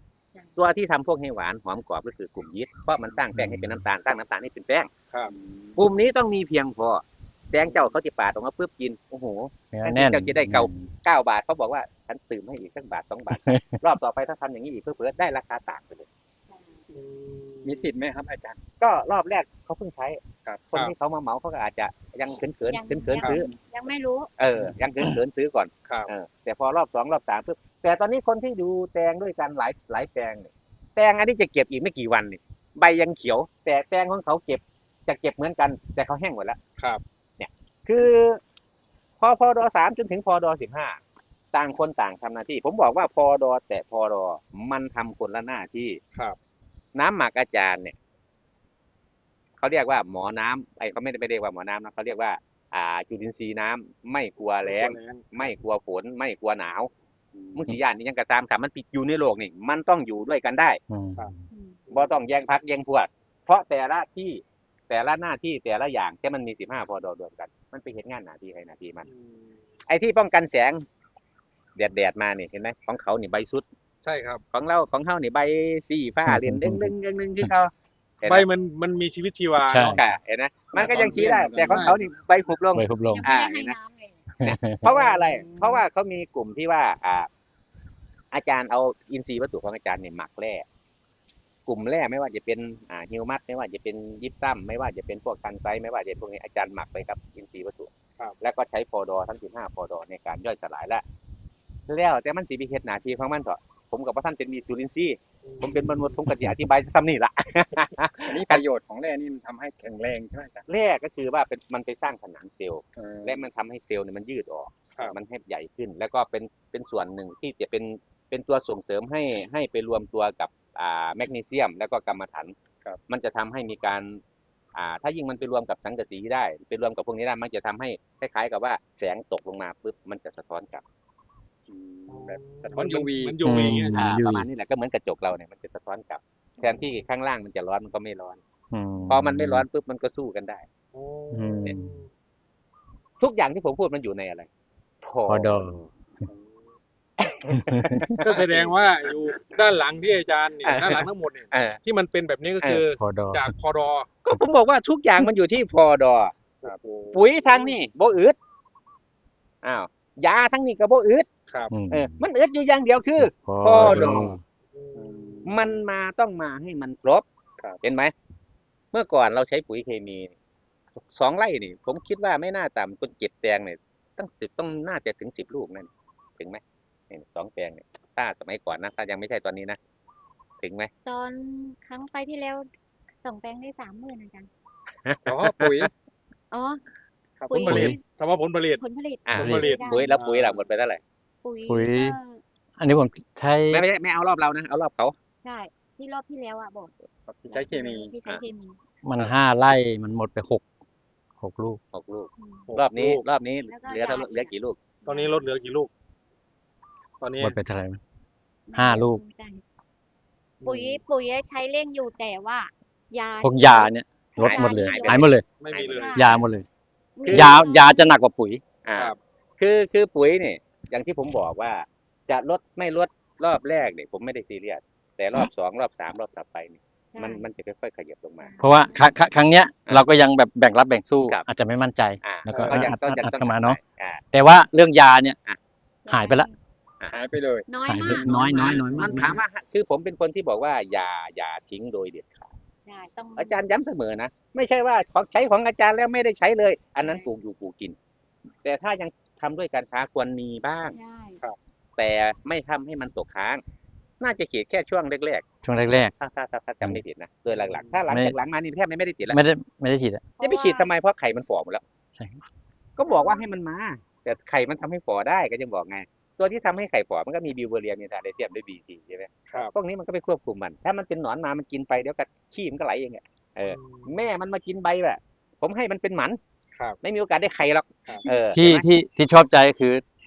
ใช่ตัวที่ทำพวกให้หวานหอมกรอบก็คือกลุ่มยีสต์เพราะมันสร้างแป้งให้เป็นน้ำตาลสร้างน้ำตาลให้เป็นแป้งครับกลุ่มนี้ต้องมีเพียงพอแตงเจ้าเขาจะปาดออกมาปุ๊บกินโอ้โห เนื้ออันนี้แน่น เจ้าจะได้เก่า เก้าบาทเขาบอกว่าฉันตื่มให้อีกสักบาทสองบาท รอบต่อไปถ้าทำอย่างนี้อีกเพื่อๆได้ราคาต่างไปเลยใช่ มีสิทธิ์ไหมครับ อาจารย์ ก็รอบแรกเขาเพิ่งใช้ ครับคนที่เขามาเหมาเขาก็อาจจะยังเขินเขินยังเขินเขินๆซื้อ ยังไม่รู้ เออ ยังเขินเขินๆซื้อก่อนครับเออแต่พอรอบสองรอบสามปุ๊บแต่ตอนนี้คนที่ดูแตงด้วยกันหลายหลายแตงเนี่ยแตงอันนี้จะเก็บอีกไม่กี่วันนี่ใบยังเขียว แต่แตงของเขาเก็บจะเก็บเหมือนกัน แต่เขาแห้งหมดแล้วครับคือ พอพอดอสามจนถึงพอดอสิบห้าต่างคนต่างทำหน้าที่ ผมบอกว่าพอดอแต่พอดอมันทำคนละหน้าที่ครับ น้ำหมักอาจารย์เนี่ยเขาเรียกว่าหมอน้ำไอ้เขาไม่ได้ไม่เรียกว่าหมอน้ำนะเขาเรียกว่า อ่า จุลินทรีย์น้ำไม่กลัวแรงไม่กลัวฝน ไม่กลัวหนาวมุสิยานนี่ยังกระตามถามมันปิดอยู่ในโลกนี่มันต้องอยู่ด้วยกันได้อืมอืมบ่ต้องแย่งพักแย่งพวดเพราะแต่ละที่แต่ละหน้าที่แต่ละอย่างที่มันมีสิบห้าพอดอรวมกัน มันไปเห็นงานหน้าที่ใครหน้าที่มัน ไอ้ที่ป้องกันแสง แดดแดดๆมาเนี่ยเห็นไหมของเขานี่ใบสุด ใช่ครับ ของเราของเขานี่ใบสีฟ้าเรียนเด้งเด้งเด้งเด้งที่เขาเห็นใบไหมมันมันมีชีวิตชีวาใช่เนาะค่ะเห็นไหมมันก็ยังชี้ได้ แต่ของเขานี่ใบหุบลงไปหุบลงยังไม่ได้ให้น้ำเลยเพราะว่าอะไร เพราะว่าเขามีกลุ่มที่ว่า อ่า อาจารย์เอาอินทรีย์วัตถุของอาจารย์เนี่ยหมักแร่กลุ่มแร่ไม่ว่าจะเป็นอ่าฮิวมัสไม่ว่าจะเป็นยิปซัมไม่ว่าจะเป็นพวกกันไซต์ไม่ว่าจะเป็นพวกนี้อาจารย์หมักไปกับอินทรีย์วัตถุครับแล้วก็ใช้พอดอทั้ง15พอดอในการย่อยสลายแล้วแล้วแต่มันสีพิเศษหนาทีของมันเถอะ ผมกับพระท่านเป็นมีจุลินทรีย์ผมเป็นมนุษย์ผมก็จะอธิบายซ้ำนี่ละอันนี้ประโยชน์ของแร่นี่มันทำให้แข็งแรงใช่ไหมอาจารย์แร่ก็คือว่าเป็นมันไปสร้างผนังเซลล์เออและมันทำให้เซลล์เนี่ยมันยืดออกครับมันให้ใหญ่ขึ้น แล้วก็เป็นเป็นส่วนหนึ่งที่จะเป็นเป็นตัวส่งเสริมให้ให้ไปรวมตัวกับอ่าแมกนีเซียม แล้วก็กรรมะถันครับมันจะทำให้มีการอ่าถ้ายิ่งมันไปรวมกับสังกะสีได้ไปรวมกับพวกนี้ได้มันจะทำให้คล้ายๆกับว่าแสงตกลงมาปุ๊บมันจะสะท้อนกลับอืม แบบสะท้อนมัน UV มัน UV อย่างเงี้ยอืมอ่าอยู่ประมาณนี้แหละก็เหมือนกระจกเราเนี่ยมันจะสะท้อนกลับแทนที่ข้างล่างมันจะร้อนมันก็ไม่ร้อนอืมพอมันไม่ร้อนปุ๊บมันก็สู้กันได้โอ้อืมทุกอย่างที่ผมพูดมันอยู่ในอะไรพอพอดอก็แสดงว่าอยู่ด้านหลังที่อาจารย์เนี่ยอ่าด้านหลังทั้งหมดเนี่ยเออที่มันเป็นแบบนี้ก็คือพอดอจากพอดอก็ผมบอกว่าทุกอย่างมันอยู่ที่พอดอครับปุ๋ยทางนี่โบอืดอ้าวยาทั้งนี้ก็โบอืด ครับอืมเออมันอืดอยู่อย่างเดียวคือพอพอดดออมันมาต้องมาให้มันครบครับเห็นไหมเมื่อก่อนเราใช้ปุ๋ยเคมีสองไร่นี่ ผมคิดว่าไม่น่าต่ำกว่าเจ็ดแปลงเนี่ยตั้งสิบต้องน่าจะถึงสิบลูกนั่นถึงไหมเนี่ยสองแปลงเนี่ยถ้าสมัยก่อนนะถ้ายังไม่ใช่ตอนนี้นะถึงไหมตอนครั้งไปที่แล้วส่งแปลงได้สามหมื่นอาจารย์อ๋อปุ๋ยอ๋อครับผปุ๋ลยผลิตคำว่าผลผลิตผลผลิตอ่าผลผลิตปุ๋ยแล้วปุ๋ยเราหมดไปเท่าไหร่ ปุ๋ยปุ๋ยก็อันนี้ผมใช้ ไม่ไม่ใช่ไม่เอารอบเรานะ เอารอบเขาใช่ ที่รอบที่แล้วอะบอกใช้เคมีที่ใช้เคมีมันห้าไร่มันหมดไปหกหกลูก หกลูก อืม รอบนี้ลูกรอบนี้แล้วก็เหลือเท่ายา เหลือกี่ลูก ตอนนี้ลดเหลือกี่ลูก ตอนนี้หมดไปเท่าไหร่มั้ยห้าลูกใช่ปุ๋ยปุ๋ยใช้เร่งอยู่แต่ว่า ยา พวกยาเนี่ยลดหมดเลยหายไป หายหมดเลย ไม่มีเลย ยาหมดเลยมียา ยาจะหนักกว่าปุ๋ย อ่า ครับ คือคือปุ๋ยเนี่ย อย่างที่ผมบอกว่าจะลดไม่ลดรอบแรกเนี่ยผมไม่ได้ซีเรียสแต่รอบสองรอบสามรอบต่อไปเนี่ยใช่มันมันจะค่อยๆขยับลงมา เพราะว่าครั้งครั้งครั้งเนี้ยเราก็ยังแบบแบ่งรับแบ่งสู้ครับอาจจะไม่มั่นใจอ่าแล้วก็ก็ยังอัดก็ยังอัดต้องเข้ามาเนอะอ่าแต่ว่าเรื่องยาเนี่ยหายไปละหายไปเลยน้อยหายมาไปกน้อยน้อยน้อยมัมากนถามว่าคือผมเป็นคนที่บอกว่าอย่าอย่าทิ้งโดยเด็ดขาดใช่ต้องอาจารย์ย้ำเสมอนะ ไม่ใช่ว่าของใช้ของอาจารย์แล้วไม่ได้ใช้เลย อันนั้นปลูกอยู่ปลูกกิน แต่ถ้ายังทำด้วยการค้าควรมีบ้าง ใช่ แต่ไม่ทำให้มันตกค้าง น่าจะขีดแค่ช่วงแรกช่วงแรก ๆถ้าถ้าถ้าถ้าจำไม่ผิดนะโดยหลังๆ ถ้าหลังไม่ จากหลังมานี่แทบไม่ได้ติดแล้วๆ ไม่ได้ไม่ได้ฉีดอะจะไปฉีดทำไมเพราะไข่มันฝ่อหมดแล้ว ใช่ ก็บอกว่าให้มันมา แต่ไข่มันทำให้ฝ่อได้ก็ยังบอกไง ตัวที่ทำให้ไข่ฝ่อมันก็มีบิวเบอเรียมีทาไดเทียมด้วยบีทีใช่ไหมครับ พวกนี้มันก็ไปควบคุมมัน ถ้ามันเป็นหนอนมามันกินไปเดี๋ยวก็ขี้มันก็ไหลเองอะเออ แม่มันมากินใบแบบผมให้มันเป็นหมัน ครับ ไม่มีโอกาสได้ไข่หรอกครับ เออที่ใช่ไหมที่ที่ชอบใจก็คือ